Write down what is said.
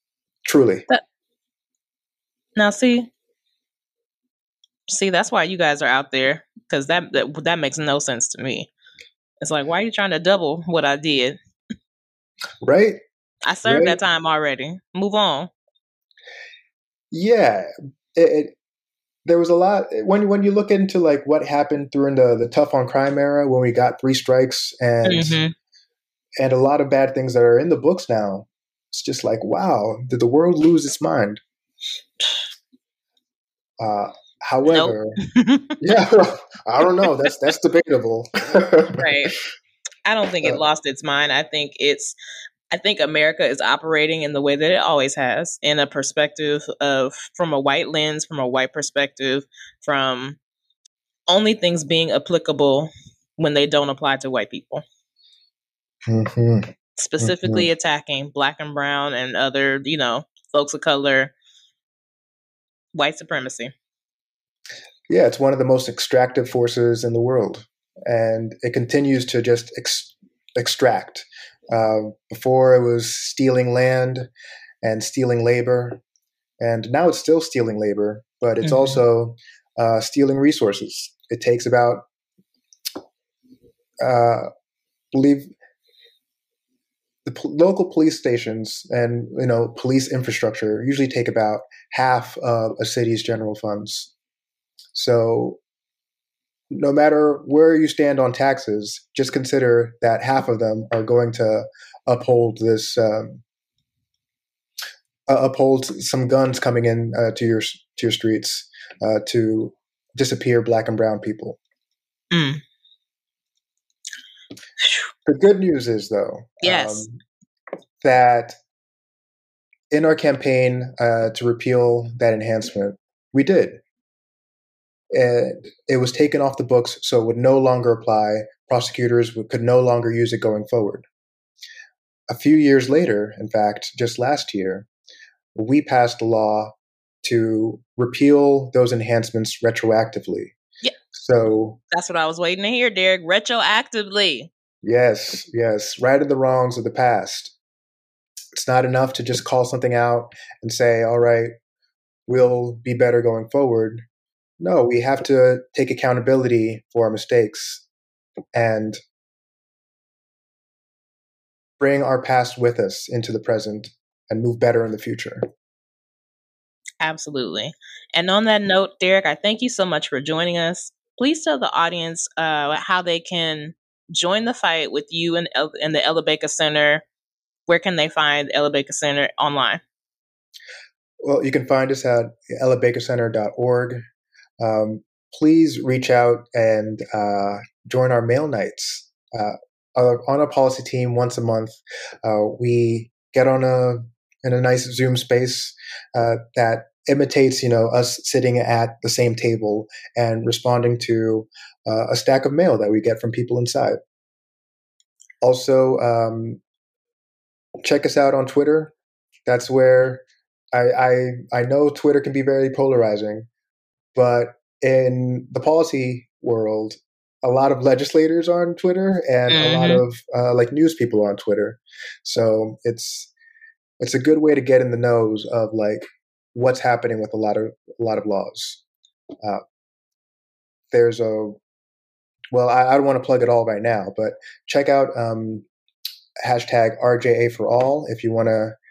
Truly. Now, see, see, that's why you guys are out there because that, that that makes no sense to me. It's like, why are you trying to double what I did? Right? I served Right. that time already. Move on. Yeah, it, it, there was a lot when when you look into like what happened during the the tough on crime era when we got three strikes and Mhm. and a lot of bad things that are in the books now. It's just like wow, did the world lose its mind? Uh, however, yeah, I don't know. That's that's debatable. right. I don't think it Uh, lost its mind. I think it's I think America is operating in the way that it always has, in a perspective of from a white lens, from a white perspective, from only things being applicable when they don't apply to white people. Mhm. Specifically attacking black and brown and other, you know, folks of color, white supremacy. Yeah, it's one of the most extractive forces in the world, and it continues to just ex- extract. Uh, before it was stealing land and stealing labor, and now it's still stealing labor, but it's Mhm. also uh, stealing resources. It takes about, uh, believe the p- local police stations and you know police infrastructure usually take about half of a city's general funds. So no matter where you stand on taxes, just consider that half of them are going to uphold this um, uh, uphold some guns coming in uh, to your to your streets uh, to disappear black and brown people. Mm. The good news is, though, yes, um, that in our campaign uh, to repeal that enhancement, we did. And it was taken off the books, so it would no longer apply. Prosecutors would, could no longer use it going forward. A few years later, in fact, just last year, we passed a law to repeal those enhancements retroactively. Yeah. So that's what I was waiting to hear, Derick. Retroactively. Yes, yes. Right of the wrongs of the past. It's not enough to just call something out and say, all right, we'll be better going forward. No, we have to take accountability for our mistakes and bring our past with us into the present and move better in the future. Absolutely. And on that note, Derick, I thank you so much for joining us. Please tell the audience uh, how they can join the fight with you and, El- and the Ella Baker Center. Where can they find Ella Baker Center online? Well, you can find us at ellabakercenter.org. Um, please reach out and uh, join our mail nights. Uh, on a policy team once a month, uh, we get on a in a nice Zoom space uh, that imitates, you know, us sitting at the same table and responding to uh, a stack of mail that we get from people inside. Also, um, check us out on Twitter. That's where I, I I know Twitter can be very polarizing, but in the policy world, a lot of legislators are on Twitter and mm-hmm. a lot mm-hmm. of uh, like news people are on Twitter. So it's it's a good way to get in the nose of like what's happening with a lot of a lot of laws. Uh, there's a well, I, I, don't want to plug it all right now, but check out um, hashtag RJA for all if you want to